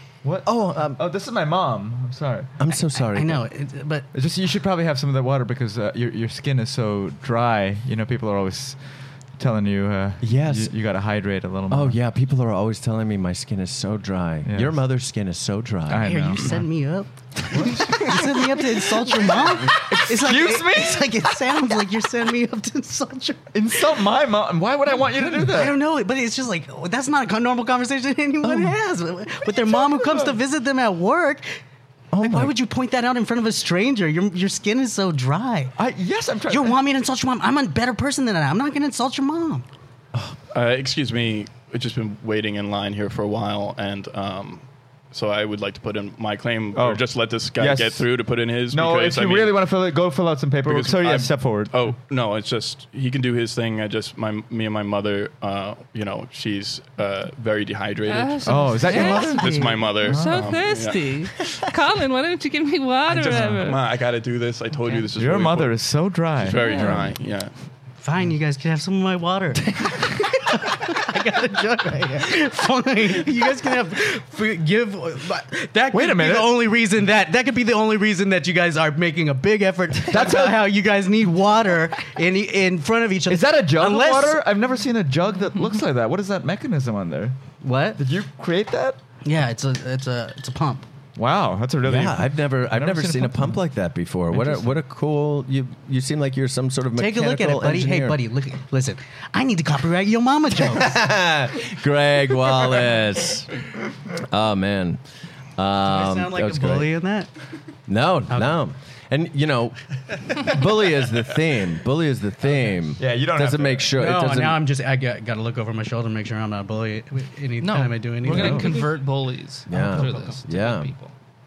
What? Oh, um, oh, this is my mom. I'm sorry. I'm so sorry. I know, it, but It's just you should probably have some of that water because uh, your your skin is so dry. You know, people are always telling you. Uh, Yes. You, you got to hydrate a little. Oh more. yeah, people are always telling me my skin is so dry. Yes. Your mother's skin is so dry. I here, know. you set me up. you set me up to insult your mom? Excuse like, it- me? It's like it sounds like you're setting me up to insult your Insult my mom. Why would I want you to do that? I don't know, but it's just like oh, that's not a con- normal conversation anyone Oh. has with with their mom who comes to visit them at work. Oh like, why would you point that out in front of a stranger? Your your skin is so dry. I, yes, I'm trying. You want me to insult your mom? I'm a better person than that. I'm not going to insult your mom. Uh, excuse me, I've just been waiting in line here for a while, and um, so I would like to put in my claim, Oh. or just let this guy Yes. get through to put in his. No, because, if you I mean, really want to fill it, go fill out some paperwork. because So yeah, I'm- step forward. Oh no, it's just he can do his thing. I just my me and my mother, uh, you know, she's uh, very dehydrated. Oh, is that your mother? This is my mother. So Um, yeah. thirsty. Colin, why don't you give me water? I just, or whatever? Ma, I gotta do this. I told you this is Your really mother cool. is so dry. It's very dry. Yeah. Fine, you guys can have some of my water. I got a joke right here. Fine, you guys can have f- give. but That Wait could a minute. Be the only reason that that could be the only reason that you guys are making a big effort. That's about how you guys need water in in front of each other. Is that a jug Unless, of water? I've never seen a jug that looks like that. What is that mechanism on there? What? Did you create that? Yeah, it's a it's a it's a pump. Wow, that's a really Yeah, I've never, I've never, seen, a pump like like that before. What a, Interesting. what a cool! You, you seem like you're some sort of Take a mechanical look at it, buddy. Hey, engineer. buddy, look. Listen, I need to copyright your mama jokes. Greg Wallace. oh man, um, I sound like that a was bully great. in that. No, no. And you know, bully is the theme. Bully is the theme. Yeah, you don't have doesn't to- make sure. it No, doesn't, now I'm just I got, got to look over my shoulder, make sure I'm not a bully anytime no, I do anything. Oh. we're going to convert bullies Yeah. through this. To Yeah. good people,